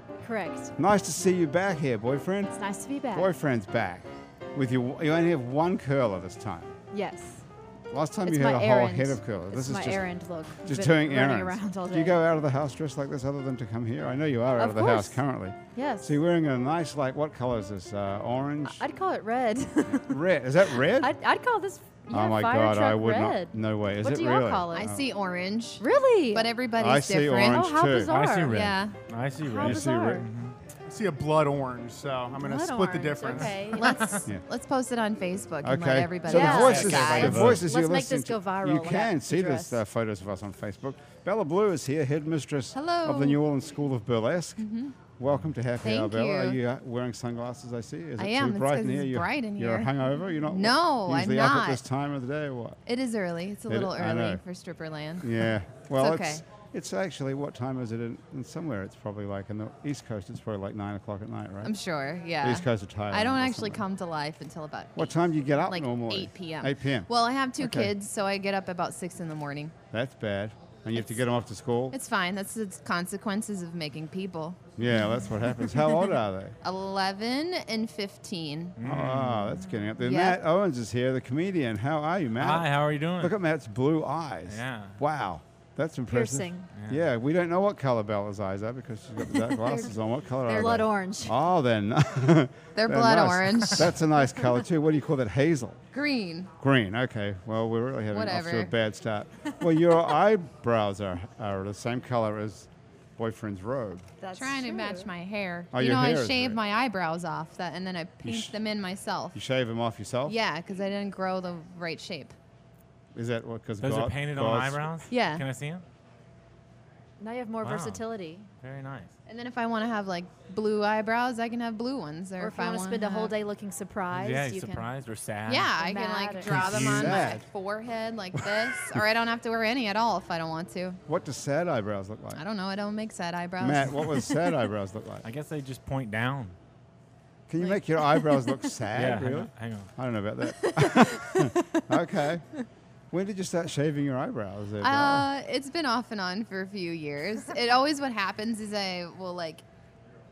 Correct. Nice to see you back here, boyfriend. It's nice to be back. Boyfriend's back. With your, you only have one curler this time. Yes. Last time It's you my had a errand. whole head of curler. It's this is my just errand look. just Been doing running errands. around all day. Do you go out of the house dressed like this other than to come here? I know you are out of, Of the house course. currently. Yes. So you're wearing a nice, like, what color is this? Uh, orange? I'd call it red. red. Is that red? I'd, I'd call this yeah, oh my fire God, truck I would red. not. No way. Is What it do y'all really? call it? I see orange. Really? But everybody's Oh. I see different. orange. oh, how too. I see bizarre. I see red. Yeah. I see How red. You see bizarre. red. I see a blood orange, so I'm going to Blood split the orange, difference. Okay. Let's Yeah. let's post it on Facebook and let Okay. everybody So know. the Yeah. voices, guys. the Let's- voices you're let's make this listening go viral to. You without can the see this dress. uh, photos of us on Facebook. Bella Blue is here, headmistress of the Hello. Mm-hmm. New Orleans School of Burlesque. Welcome to Happy Hour, Thank Bella. Are you. you uh, wearing sunglasses? I see. Is I it am. too It's bright 'cause in here? it's you're, bright in You're here. hungover. You're not. No, I'm usually up at not. this time of the day or what? It is early. It's a It- little I know. early for stripper land. Yeah. Well, it's, okay. it's actually what time is it? In, in somewhere, it's probably like in the East Coast. It's probably like nine o'clock at night, right? I'm sure. Yeah. East Coast of Thailand I don't or actually something. come to life until about What time do you get up like normally? 8 p.m. 8 p.m. Well, I have two Okay. kids, so I get up about six in the morning. that's bad. And you have to get them off to school. It's fine. That's the consequences of making people. Yeah, that's what happens. How old are they? 11 and 15. Mm. Oh, that's getting up there. Yeah. Matt Owens is here, the comedian. How are you, Matt? Hi, how are you doing? Look at Matt's blue eyes. Yeah. Wow. That's impressive. Piercing. Yeah. we don't know what color Bella's eyes are because she's got the dark glasses on. What color are They're they? blood orange. Oh, then They're blood nice. orange. That's a nice color too. What do you call that? Hazel. Green. Green. Okay. Well, we're really having off to a Whatever. bad start. Well, your eyebrows are, are the same color as boyfriend's robe. That's Trying to true. match my hair. Oh, you your know, hair I is shave red. my eyebrows off, that, and then I paint sh- them in myself. You shave them off yourself. Yeah, because I didn't grow the right shape. Is that what? Because Those God, are painted on God's- eyebrows? Yeah. Can I see them? Now you have more Wow. versatility. Very nice. And then if I want to have like blue eyebrows, I can have blue ones. Or, Or if you want to wanna spend a whole have- day looking surprised, yeah, you you surprised or sad? Yeah, or I can mad or like draw them on my Sad. forehead like this, or I don't have to wear any at all if I don't want to. What do sad eyebrows look like? I don't know. I don't make sad eyebrows. Matt, what would sad eyebrows look like? I guess they just point down. Can you make your eyebrows look sad? yeah, really? hang on. Hang on. I don't know about that. okay. When did you start shaving your eyebrows? there, Val? Uh, it's been off and on for a few years. It always what happens is I will like